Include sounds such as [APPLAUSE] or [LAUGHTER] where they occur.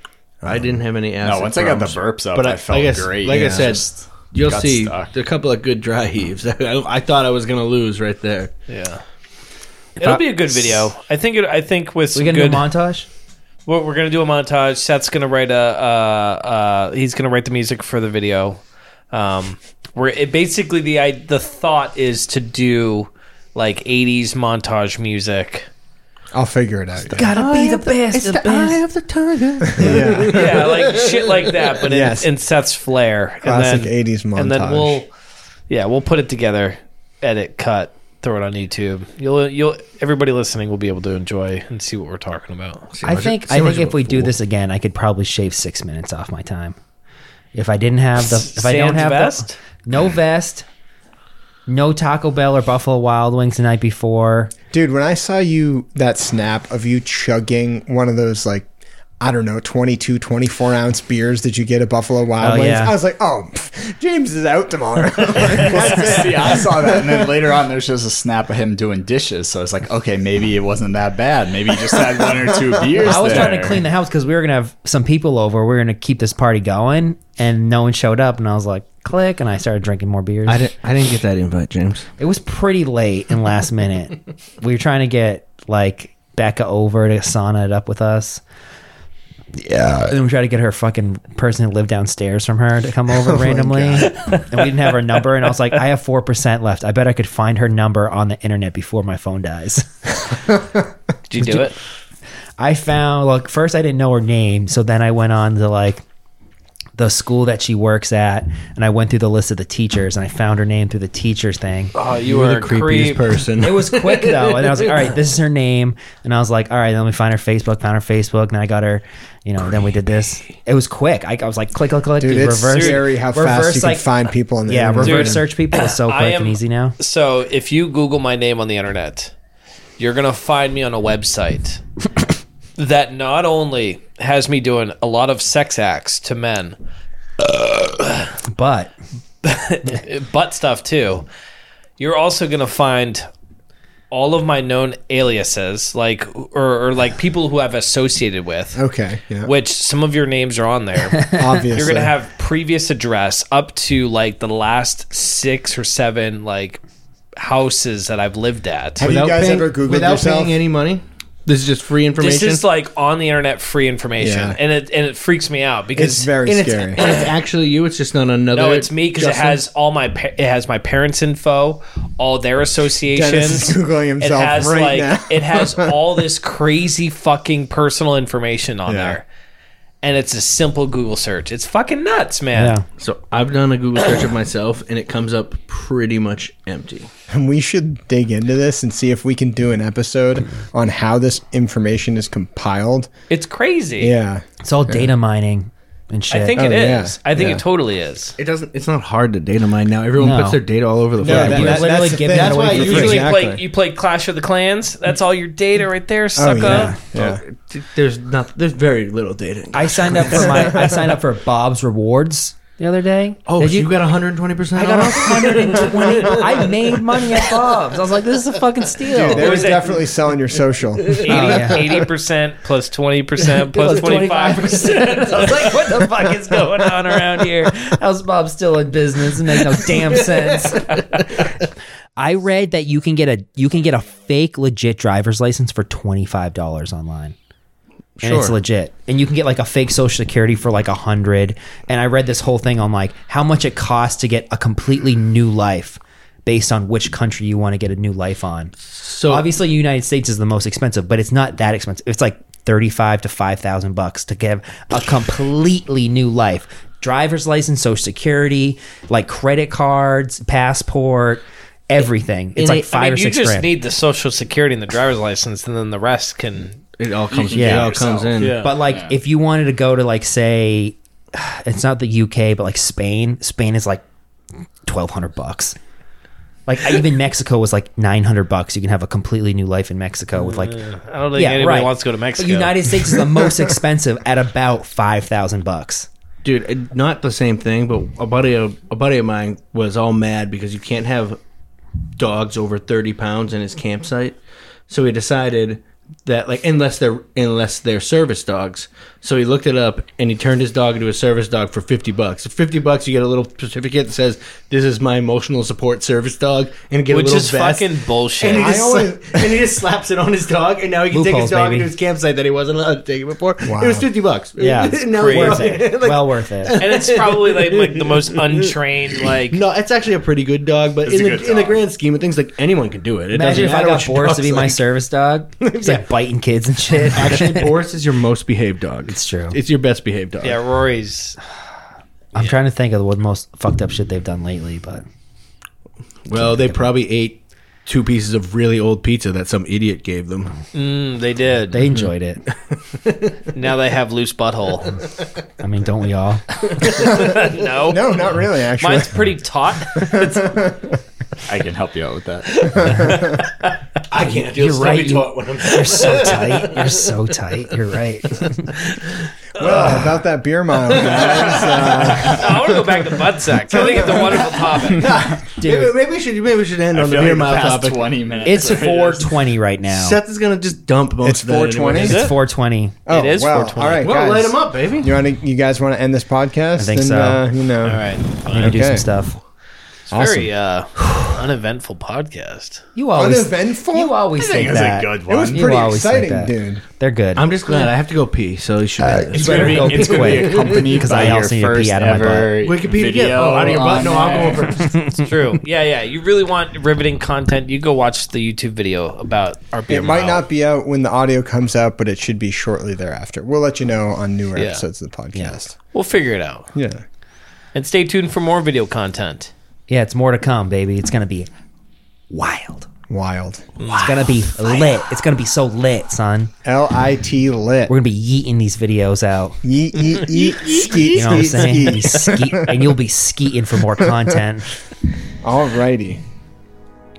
I didn't have any acid. no, once I got the problems. burps up, But I, I- felt like I s- great. like I said, [LAUGHS] Just You'll got see stuck. a couple of good dry heaves. [LAUGHS] I, I thought I was gonna lose right there. yeah. It'll be a good video. I think. It, I think with some we gonna good. do a montage? we're, we're gonna do a montage. Seth's gonna write a. Uh, uh, he's gonna write the music for the video. Um, where it basically the I, the thought is to do like '80s montage music. I'll figure it out. yeah. Gotta be the best. the best. have the tiger. [LAUGHS] yeah, like shit like that, but in, Yes. in Seth's flair. Classic and then, 80s montage. And then we'll, yeah, we'll put it together, edit, cut, throw it on YouTube. You'll, you'll, everybody listening will be able to enjoy and see what we're talking about. I think I think if we do this again, I could probably shave six minutes off my time. If I didn't have the if I don't Sans have the- vest? no vest, no Taco Bell or Buffalo Wild Wings the night before. Dude, when I saw you, that snap of you chugging one of those, like, I don't know, 22, 24 ounce beers that you get at Buffalo Wild Oh, Wings, yeah. I was like, oh, pff, James is [LAUGHS] out tomorrow. [LAUGHS] See, I saw that, and then later on, there's just a snap of him doing dishes. So I was like, okay, maybe it wasn't that bad. Maybe he just had one or two beers. I was trying there. to clean the house because we were gonna have some people over. We were gonna keep this party going, and no one showed up. And I was like, click, and I started drinking more beers. I didn't. I didn't get that invite, James. it was pretty late and last minute. we were trying to get like Becca over to sauna it up with us. Yeah. And we tried to get her fucking person who lived downstairs from her to come over randomly. and we didn't have her number. And I was like, I have 4% left. I bet I could find her number on the internet before my phone dies. [LAUGHS] Did you do it? I found like first I didn't know her name, so then I went on to like the school that she works at, and I went through the list of the teachers, and I found her name through the teachers thing. Oh, you, were, a creepiest creep. person. It was [LAUGHS] quick though, and I was like, all right, this is her name, and I was like, all right, then we find her Facebook, found her Facebook, and then I got her, you know, then we did this. It was quick. I, I was like, click, click, click, Dude, it's scary how fast you can like- find people in the Yeah, internet. reverse Dude, search people is so I quick am- and easy now. So if you Google my name on the internet, you're gonna find me on a [COUGHS] website that not only has me doing a lot of sex acts to men, But butt stuff too. You're also gonna find all of my known aliases, like or, or like people who I've associated with. Okay. Yeah. Which some of your names are on [LAUGHS] there. obviously. You're gonna have previous address up to like the last six or seven like houses that I've lived at. Have you guys ever Googled [LAUGHS] without yourself? paying any money? This is just free information. This is like on the internet free information, Yeah. and it and it freaks me out because it's very and [LAUGHS] it's, scary. and it's actually you. It's just not another. no, it's me because it Justin? has all my pa- it has my parents' info, all their associations. Dennis is [LAUGHS] Googling himself it has right like now. it has [LAUGHS] all this crazy fucking personal information on Yeah. there, and it's a simple Google search. It's fucking nuts, man. yeah, So I've done a Google search of myself, and it comes up pretty much empty. And [LAUGHS] we should dig into this and see if we can do an episode on how this information is compiled. It's crazy. Yeah. it's all data mining and shit. I think it Oh, yeah. is. I think Yeah. it totally is. It doesn't. It's not hard to data mine now. Everyone No. puts their data all over the No, fucking that- place. that- literally that's the give thing. that away That's why for you You free. usually Exactly. Oh, play you play Clash of the Clans. That's all your data right there, sucker. yeah. Oh, yeah. There's not. There's very little data. in- I signed up for my I signed up for Bob's Rewards the other day. oh, Did so you, got 120 I percent. got 120. I made money at Bob's. I was like, this is a fucking steal. They What were was that? definitely selling your social. Oh, [LAUGHS] 80 percent plus twenty [LAUGHS] percent plus twenty five percent. [LAUGHS] I was like, what the fuck is going on around here? How's Bob still in business? It makes no damn sense. [LAUGHS] I read that you can get a you can get a fake legit driver's license for twenty five dollars online. And it's Sure. legit. And you can get like a fake social security for like a hundred. And I read this whole thing on like how much it costs to get a completely new life based on which country you want to get a new life on. So obviously United States is the most expensive, but it's not that expensive. It's like thirty-five to five thousand bucks to give a completely new life: driver's license, social security, like credit cards, passport, everything. It's like five I mean, or you six just grand. need the social security and the driver's license, and then the rest can. it all comes. Yeah. Oh, it all comes in. but like, if you wanted to go to like say [SIGHS] it's not the UK, but like Spain. Spain is like twelve hundred bucks. Like even Mexico was like nine hundred bucks. You can have a completely new life in Mexico with like I don't think anybody wants to go to Mexico. But United States is the [LAUGHS] most expensive at about five thousand bucks. dude it- not the same thing but a buddy of a buddy of mine was all mad because you can't have dogs over 30 pounds in his campsite so he decided that like unless they're unless they're service dogs so he looked it up and he turned his dog into a service dog for 50 bucks For 50 bucks you get a little certificate that says this is my emotional support service dog and get a which little is vest. fucking bullshit. And he, just, I always- [LAUGHS] and he just slaps it on his dog, and now he can take Loopholes, his dog baby. into his campsite that he wasn't allowed to take it before. Wow. It was fifty bucks. [LAUGHS] Yeah, it's Now- crazy. Worth it. [LAUGHS] Like, well worth [LAUGHS] it. [LAUGHS] and it's probably like, like the [LAUGHS] most untrained like no, it's actually a pretty good dog, but It's in a the, good in the dog. grand scheme of things, like anyone can do it. it Imagine doesn't if I matter got what your Boris to be dog's my like. service [LAUGHS] dog. He's like biting kids and shit. [LAUGHS] Actually, Boris is your most behaved dog. It's true. It's your best behaved dog. yeah, Rory's. I'm trying to think of what most fucked up shit they've done lately, but Well, they probably ate two pieces of really old pizza that some idiot gave them. Mm, they did. they enjoyed it. now they have loose butthole. I mean, don't we all? [LAUGHS] no, No, not really. Actually, mine's pretty [LAUGHS] taut. I can help you out with that. I can't You're right. You, taught when I'm are so tight. You're so tight. You're right. [LAUGHS] well, about that beer [LAUGHS] mile. guys, uh, I want to go back to butt sex. I think it's a wonderful topic. Maybe, Dude, maybe we should maybe we should end I on the feel beer like the mile past topic. twenty minutes. it's are- 420 right now. Seth is gonna just dump most It's of that. 420? anyway. Is It's 420. oh, is wow. 420. All right, Well, guys. light him up, baby. You want to? You guys want to end this podcast? I think and, so. Uh, you know, All [LAUGHS] right, I'm gonna do Okay. some stuff. it's very uh, uneventful podcast. You always Uneventful? You always think It was that. a good it was one. You pretty always say exciting, that. dude. They're good. I'm just glad I have to go pee, so you should. end this. It's gonna be, Go it's gonna be quick. [LAUGHS] accompanied 'Cause by I your also need to pee first out of my butt. ever Wikipedia again. video Oh, out of your butt. on No, I'm [LAUGHS] there. going first. It's true. Yeah, yeah. You really want riveting content? You go watch the YouTube video about our beer It might mile. not be out when the audio comes out, but it should be shortly thereafter. We'll let you know on newer Yeah. episodes of the podcast. We'll figure it out. Yeah. And stay tuned for more video content. yeah, it's more to come, baby. It's gonna be wild. Wild. It's gonna be lit. It's gonna be so lit, son. L I T lit. We're gonna be yeeting these videos out. [LAUGHS] Yeet, yeet, yeet, skeet, You know what I'm skeet, saying? Be skeet. skeet- and you'll be skeeting for more [LAUGHS] content. Alrighty.